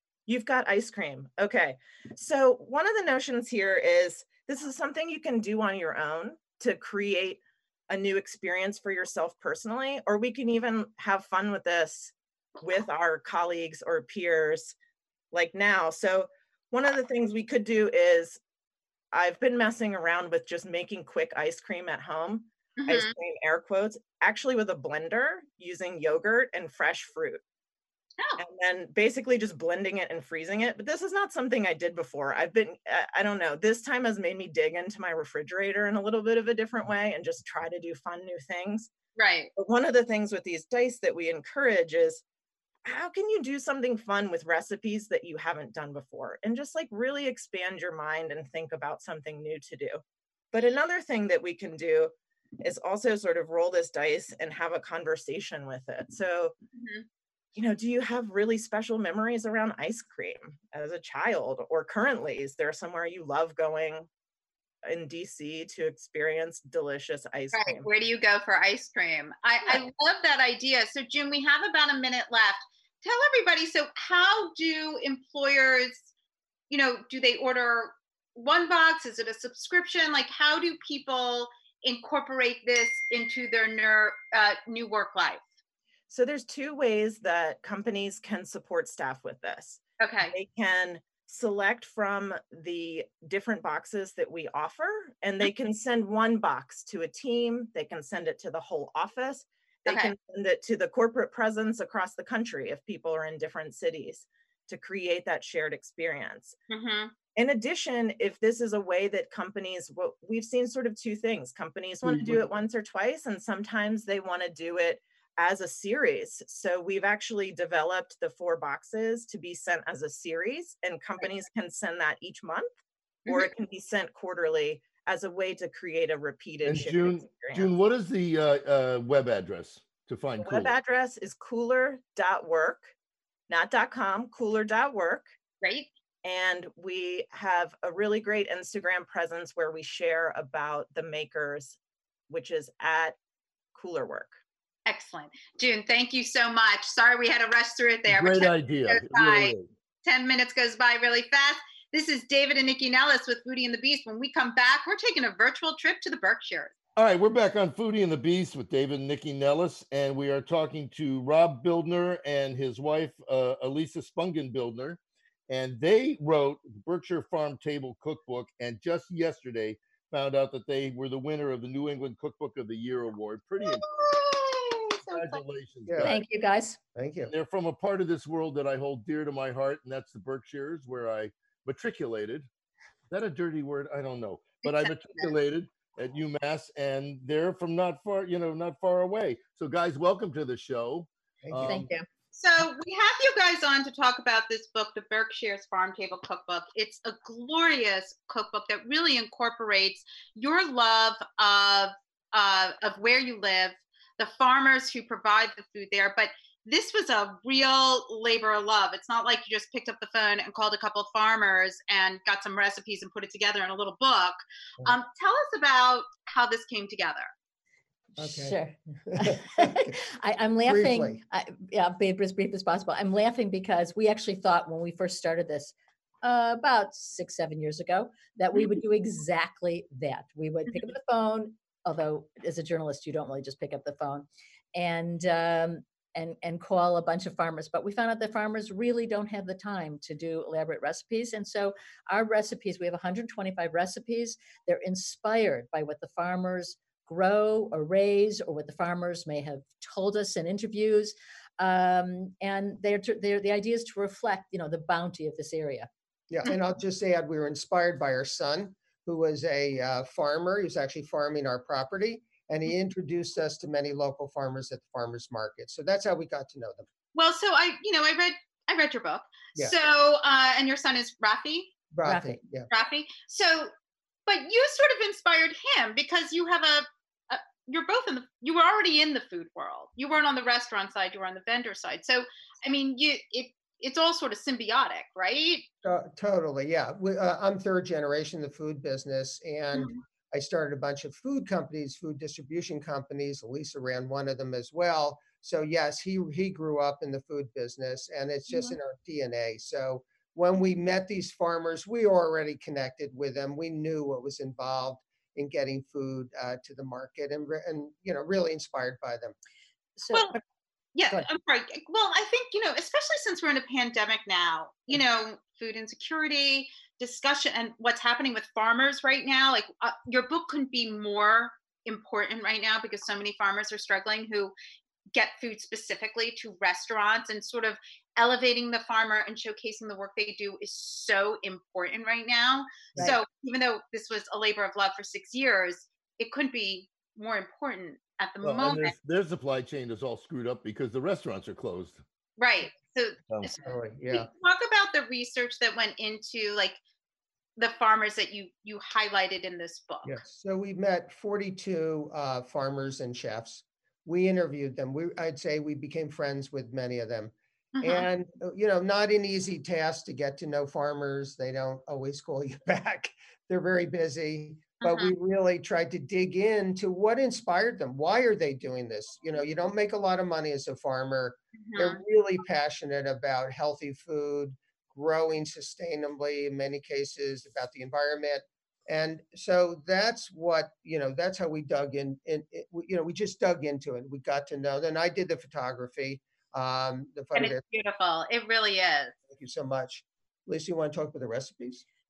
You've got ice cream. Okay. So, one of the notions here is this is something you can do on your own to create a new experience for yourself personally, or we can even have fun with this with our colleagues or peers like now. So one of the things we could do is I've been messing around with just making quick ice cream at home. Mm-hmm. Ice cream air quotes, actually with a blender using yogurt and fresh fruit. And then basically just blending it and freezing it. But this is not something I did before. I've been, I don't know, this time has made me dig into my refrigerator in a little bit of a different way and just try to do fun new things. Right. But one of the things with these dice that we encourage is how can you do something fun with recipes that you haven't done before and just like really expand your mind and think about something new to do. But another thing that we can do is also sort of roll this dice and have a conversation with it. So, mm-hmm. You know, do you have really special memories around ice cream as a child or currently? Is there somewhere you love going in DC to experience delicious ice right. cream? Where do you go for ice cream? I, I love that idea. So, June, we have about a minute left tell everybody so how do employers you know do they order one box is it a subscription like how do people incorporate this into their ner- uh, new work life so there's two ways that companies can support staff with this okay they can select from the different boxes that we offer and they can send one box to a team they can send it to the whole office they okay. can send it to the corporate presence across the country if people are in different cities to create that shared experience. Mm-hmm. In addition, if this is a way that companies, well, we've seen sort of two things. Companies want to do mm-hmm. it once or twice, and sometimes they want to do it as a series. So we've actually developed the four boxes to be sent as a series, and companies can send that each month, or mm-hmm. it can be sent quarterly as a way to create a repeated. And June, experience. June, what is the uh, uh, web address to find? The web address is cooler.work, not .com, cooler.work. Great. And we have a really great Instagram presence where we share about the makers, which is at Cooler Work. Excellent. June, thank you so much. Sorry we had to rush through it there. Great idea. Really 10 minutes goes by really fast. This is David and Nikki Nellis with Foodie and the Beast. When we come back, we're taking a virtual trip to the Berkshires. All right, we're back on Foodie and the Beast with David and Nikki Nellis, and we are talking to Rob Bildner and his wife, uh, Elisa Spungen Bildner. And they wrote the Berkshire Farm Table Cookbook, and just yesterday found out that they were the winner of the New England Cookbook of the Year award. Pretty Congratulations. Yeah. Thank you, guys. Thank you. They're from a part of this world that I hold dear to my heart, and that's the Berkshires, where I matriculated. Is that a dirty word? I don't know. But I matriculated at UMass, and they're from not far, you know, not far away. So, guys, welcome to the show. Thank you. Um, Thank you. So we have you guys on to talk about this book, the Berkshire's Farm Table Cookbook. It's a glorious cookbook that really incorporates your love of uh, of where you live, the farmers who provide the food there, but this was a real labor of love. It's not like you just picked up the phone and called a couple of farmers and got some recipes and put it together in a little book. Um, tell us about how this came together. Okay. Sure. I, am laughing. I, yeah, be as brief as possible. I'm laughing because we actually thought when we first started this uh, about six, seven years ago that we would do exactly that. We would pick up the phone, although as a journalist, you don't really just pick up the phone, and um, and and call a bunch of farmers but we found out that farmers really don't have the time to do elaborate recipes. And so our recipes we have 125 recipes. They're inspired by what the farmers grow or raise or what the farmers may have told us in interviews. Um, and they're, they're the idea is to reflect you know the bounty of this area. Yeah and i'll just add we were inspired by our son who was a uh, farmer he was actually farming our property and he introduced us to many local farmers at the farmers market. So that's how we got to know them. Well, so I, you know, I read I read your book. Yeah. So uh, and your son is Rafi. Rafi, yeah. Rafi. So, but you sort of inspired him because you have a, a, you're both in the you were already in the food world. You weren't on the restaurant side. You were on the vendor side. So, I mean, you it it's all sort of symbiotic, right? Uh, totally, yeah. We, uh, I'm third generation in the food business, and mm-hmm. I started a bunch of food companies, food distribution companies. Lisa ran one of them as well. So yes, he he grew up in the food business, and it's just in our DNA. So when we met these farmers, we already connected with them. We knew what was involved in getting food uh, to the market, and and you know really inspired by them. So. Well, yeah, I'm sorry. Well, I think, you know, especially since we're in a pandemic now, you know, food insecurity, discussion, and what's happening with farmers right now, like uh, your book couldn't be more important right now because so many farmers are struggling who get food specifically to restaurants and sort of elevating the farmer and showcasing the work they do is so important right now. Right. So even though this was a labor of love for six years, it couldn't be more important at the well, moment. Their, their supply chain is all screwed up because the restaurants are closed. Right. So, oh, sorry. yeah. Talk about the research that went into like the farmers that you you highlighted in this book. Yes. So we met 42 uh, farmers and chefs. We interviewed them. We I'd say we became friends with many of them. Mm-hmm. And you know, not an easy task to get to know farmers. They don't always call you back. They're very busy but uh-huh. we really tried to dig into what inspired them. Why are they doing this? You know you don't make a lot of money as a farmer. Uh-huh. they're really passionate about healthy food growing sustainably in many cases about the environment. And so that's what you know that's how we dug in and you know we just dug into it. We got to know then i did the photography um the and it's beautiful. It really is. Thank you so much. Lisa you want to talk about the recipes